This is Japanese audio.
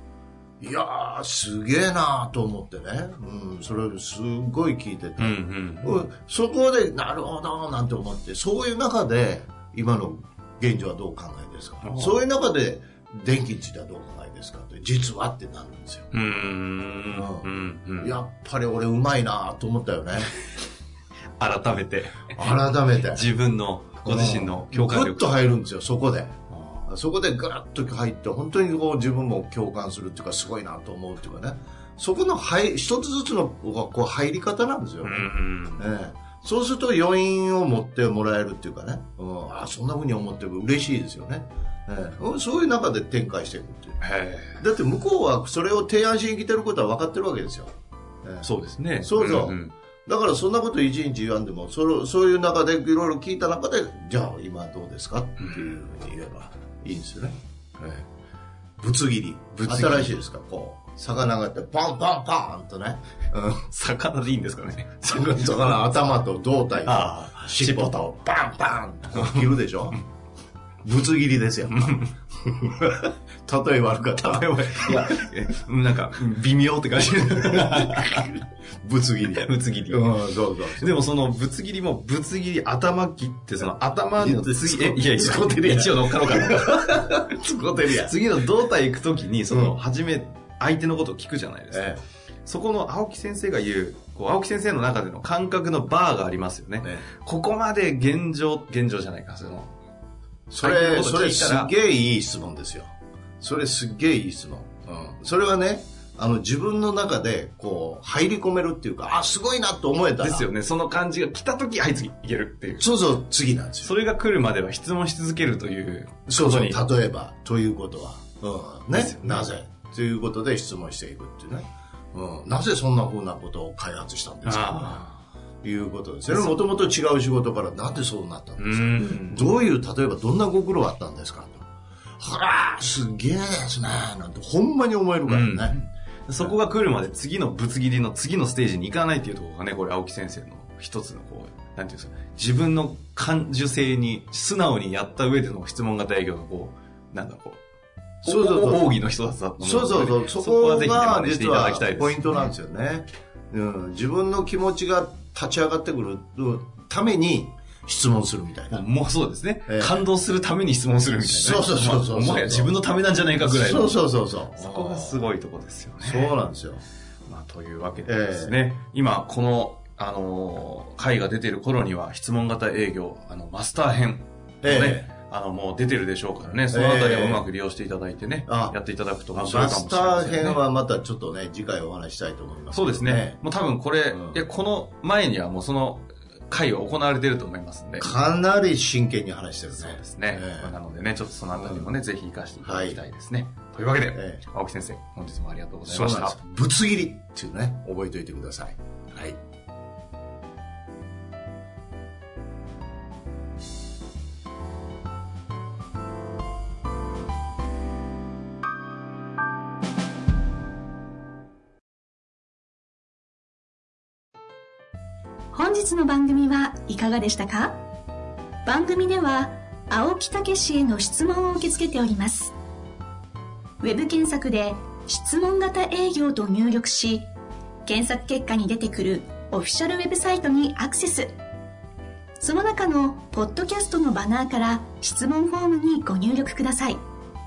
いやー、すげえなーと思ってね。うん、それをすごい聞いてて。うんうん。うんそこで、なるほど、なんて思って、そういう中で、今の現状はどうお考えですか？そういう中で、電気についてはどうお考えですかって、実はってなるんですよ。うん。うん。うん。やっぱり俺うまいなーと思ったよね。改めて、改めて。自分の、ご自身の共感力。グッと入るんですよ、そこで。あそこでガラッと入って、本当にこう自分も共感するっていうか、すごいなと思うっていうかね。そこの入、一つずつのこう入り方なんですよーうね。ん。ええそうすると余韻を持ってもらえるっていうかね、うん、あそんな風に思って嬉しいですよね、ええ。そういう中で展開していくっていう。へだって向こうはそれを提案しに来てることは分かってるわけですよ、ええ。そうですね。そうそうんん。だからそんなこと一日言わんでもそれそういう中でいろいろ聞いた中でじゃあ今どうですかっていうふうに言えばいいんですよね、ええ。ぶつ切り。ぶつ切り。新しいですか？こう。魚があってパンパンパンとね、うん。魚でいいんですかね。魚魚頭と胴体と。尻尾とパンパンと切るでしょぶつ切りですよ。例え悪かった。いや、えなんか、微妙って感じ。ぶつ切り。ぶつ切り。うん、そうそう。でもそのぶつ切りもぶつ切り頭切ってその頭の次、え、いやいや、使ってるやん一応乗っかろうかな。使ってるやん。次の胴体行くときに、その、うん初め、相手のことを聞くじゃないですか。えそこの青木先生が言う、こう青木先生の中での感覚のバーがありますよね。えねここまで現状、現状じゃないか、その、それ、それすげえいい質問ですよ。それすっげえいい質問。うん。それはね、あの、自分の中で、こう、入り込めるっていうか、あ、すごいなと思えたら。ですよね。その感じが来たとき、はい、次、いけるっていう。そうそう、次なんですよ。それが来るまでは質問し続けるというそうそう。例えば、ということは。うん。ね？ねなぜ？ということで質問していくっていうね。うん。なぜそんな風なことを開発したんですか？いうことです。それもともと違う仕事からなんでそうなったんですか？ん。どういう、例えばどんなご苦労あったんですか？と。はらすげえですね。なんて、ほんまに思えるからね。そこが来るまで次のぶつ切りの次のステージに行かないっていうところがね、これ青木先生の一つのこう、なんていうんですか、自分の感受性に素直にやった上での質問型営業のこう、なんだこう、そうそうそう奥義の一つだと思そうそうそう。そそこはこぜひ真似していただきたいです。ポイントなんですよね。うん。自分の気持ちが立ち上がってくるために質問するみたいな。もうそうですね、ええ感動するために質問するみたいな、ね。そうそうそうそうまあもはや自分のためなんじゃないかぐらいの。そうそうそうそう。そこがすごいとこですよね。そうなんですよ。まあ、というわけでですね、今、この、あのー回が出てる頃には、質問型営業、あの、マスター編、ね、えあの、もう出てるでしょうからね、そのあたりをうまく利用していただいてね、あやっていただくと面マ白いかもしスターれませんね。編はまたちょっとね、次回お話ししたいと思います。そうですね。。もう多分これ、うんいや、この前にはもうその回は行われてると思いますんで。かなり真剣に話してるね。そうですね。ええまあなのでね、ちょっとそのあたりもね、ぜひ活かしていただきたいですね。というわけで、ええ青木先生、本日もありがとうございました。ぶつ切りっていうね、覚えておいてください。はい。本日の番組はいかがでしたか？番組では青木武氏への質問を受け付けております。ウェブ検索で「質問型営業」と入力し検索結果に出てくるオフィシャルウェブサイトにアクセス。その中のポッドキャストのバナーから質問フォームにご入力ください。